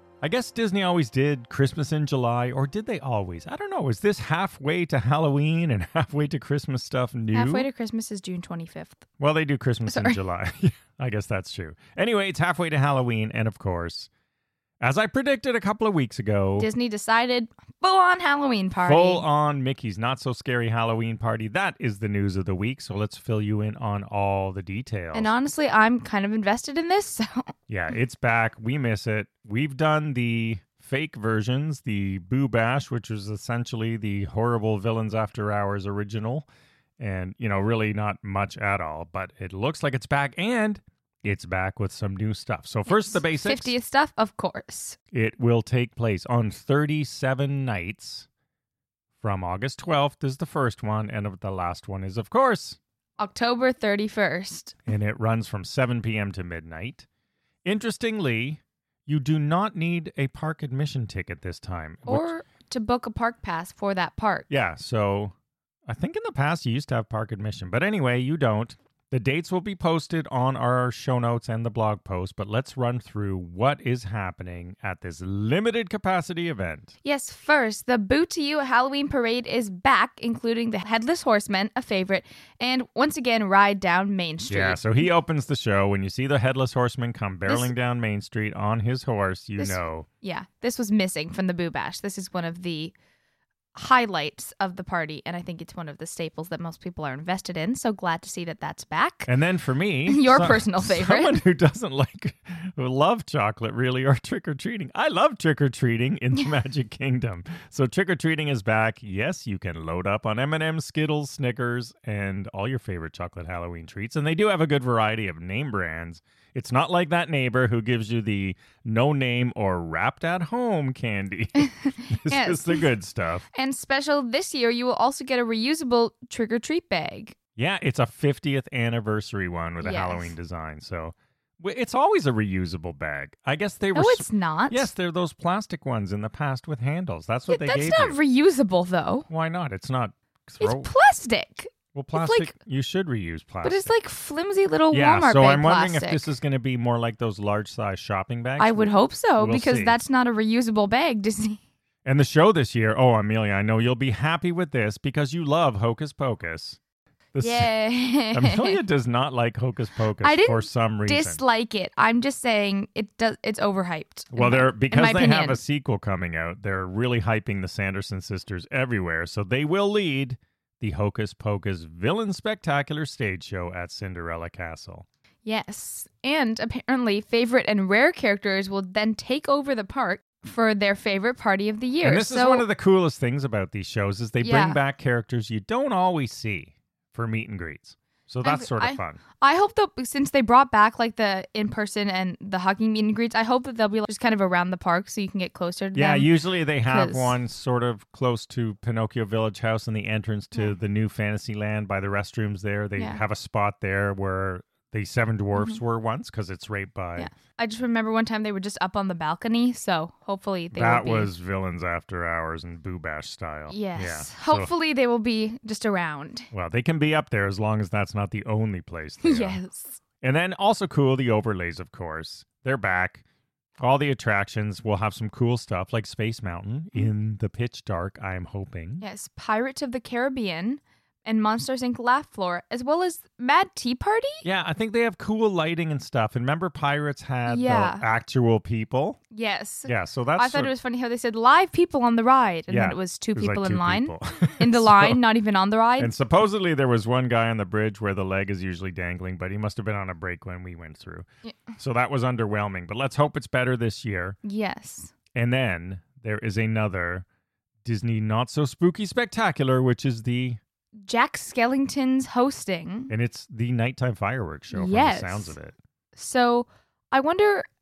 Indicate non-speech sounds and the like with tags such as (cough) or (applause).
I guess Disney always did Christmas in July, or did they always? I don't know. Is this halfway to Halloween and (laughs) halfway to Christmas stuff new? Halfway to Christmas is June 25th. Well, they do Christmas in Sorry. July. (laughs) I guess that's true. Anyway, it's halfway to Halloween, and of course, as I predicted a couple of weeks ago, Disney decided full on Halloween party. Full on Mickey's Not So Scary Halloween Party. That is the news of the week. So let's fill you in on all the details. And honestly, I'm kind of invested in this, (laughs) so yeah, it's back. We miss it. We've done the fake versions, the Boo Bash, which was essentially the horrible Villains After Hours original. And, you know, really not much at all. But it looks like it's back and it's back with some new stuff. So, first, the basics. 50th stuff, of course. It will take place on 37 nights from August 12th is the first one and the last one is of course October 31st. and it runs from 7 p.m. to midnight. Interestingly, you do not need a park admission ticket this time. which- Or to book a park pass for that park. yeah, so I think in the past you used to have park admission, but anyway, you don't. The dates will be posted on our show notes and the blog post, but let's run through what is happening at this limited capacity event. Yes, first, the Boo to You Halloween Parade is back, including the Headless Horseman, a favorite, and once again, Ride Down Main Street. Yeah, so he opens the show. When you see the headless horseman come barreling This- down Main Street on his horse, you This- know. Yeah, this was missing from the Boo Bash. This is one of the highlights of the party, and I think it's one of the staples that most people are invested in. So glad to see that that's back. And then for me, (laughs) Your personal favorite. someone who doesn't like who love chocolate really or trick or treating. I love trick or treating in the Magic Kingdom. So trick or treating is back. Yes, you can load up on M&M, Skittles, Snickers, and all your favorite chocolate Halloween treats. And they do have a good variety of name brands. It's not like that neighbor who gives you the no name or wrapped at home candy. (laughs) this (laughs) Yes. is the good stuff. And special this year, you will also get a reusable trick or treat bag. Yeah, it's a 50th anniversary one with a Yes. Halloween design. So w- it's always a reusable bag. I guess they were. No, s- Oh, it's not. Yes, they're those plastic ones in the past with handles. That's Yeah, what they that's gave not you. reusable, though. Why not? It's not. Throw- It's plastic, well, like- plastic. you should reuse plastic. but it's like flimsy little yeah. Walmart so bag I'm wondering plastic. if this is going to be more like those large size shopping bags. I would hope so We'll because see. that's not a reusable bag, Disney. (laughs) And the show this year. Oh, Amelia, I know you'll be happy with this because you love Hocus Pocus. The s- (laughs) Amelia (laughs) Yay! does not like Hocus Pocus I didn't for some reason. Dislike it. I'm just saying it does. It's overhyped. in Well, my- they're in because they my opinion. have a sequel coming out. They're really hyping the Sanderson sisters everywhere, so they will lead the Hocus Pocus Villain Spectacular stage show at Cinderella Castle. yes, and apparently favorite and rare characters will then take over the park for their favorite party of the year. And this so is one of the coolest things about these shows is they bring Yeah. back characters you don't always see for meet and greets. So that's sort of I- fun. I hope that since they brought back like the in person and the hugging meet and greets, I hope that they'll be like, just kind of around the park so you can get closer to Yeah, them. usually they have 'cause- one sort of close to Pinocchio Village House and the entrance to the new Fantasyland by the restrooms there. They Yeah. Mm-hmm. have a spot there where the Seven Dwarfs were once because it's right by Yeah. I just remember one time they were just up on the balcony, so hopefully they that will be- was villains after hours and boo bash style. Yes. Yeah. so- Hopefully they will be just around. (laughs) well, they can be up there as long as that's not the only place. They Are. Yes. And then also cool the overlays, of course. They're back. All the attractions will have some cool stuff like Space Mountain Mm-hmm. in the pitch dark. I am hoping. Yes, Pirates of the Caribbean and Monsters Inc. Laugh Floor, as well as Mad Tea Party. Yeah, I think they have cool lighting and stuff. And remember, pirates had Yeah. the actual people. Yes. Yeah, so that's I thought sort it was funny how they said live people on the ride, and Yeah, then it was two it was like people in line, people. (laughs) in the So- line, not even on the ride. And supposedly there was one guy on the bridge where the leg is usually dangling, but he must have been on a break when we went through. Yeah. So that was underwhelming, but let's hope it's better this year. yes. And then there is another Disney Not So Spooky Spectacular, which is the Jack Skellington's hosting. and it's the nighttime fireworks show Yes. from the sounds of it. So I wonder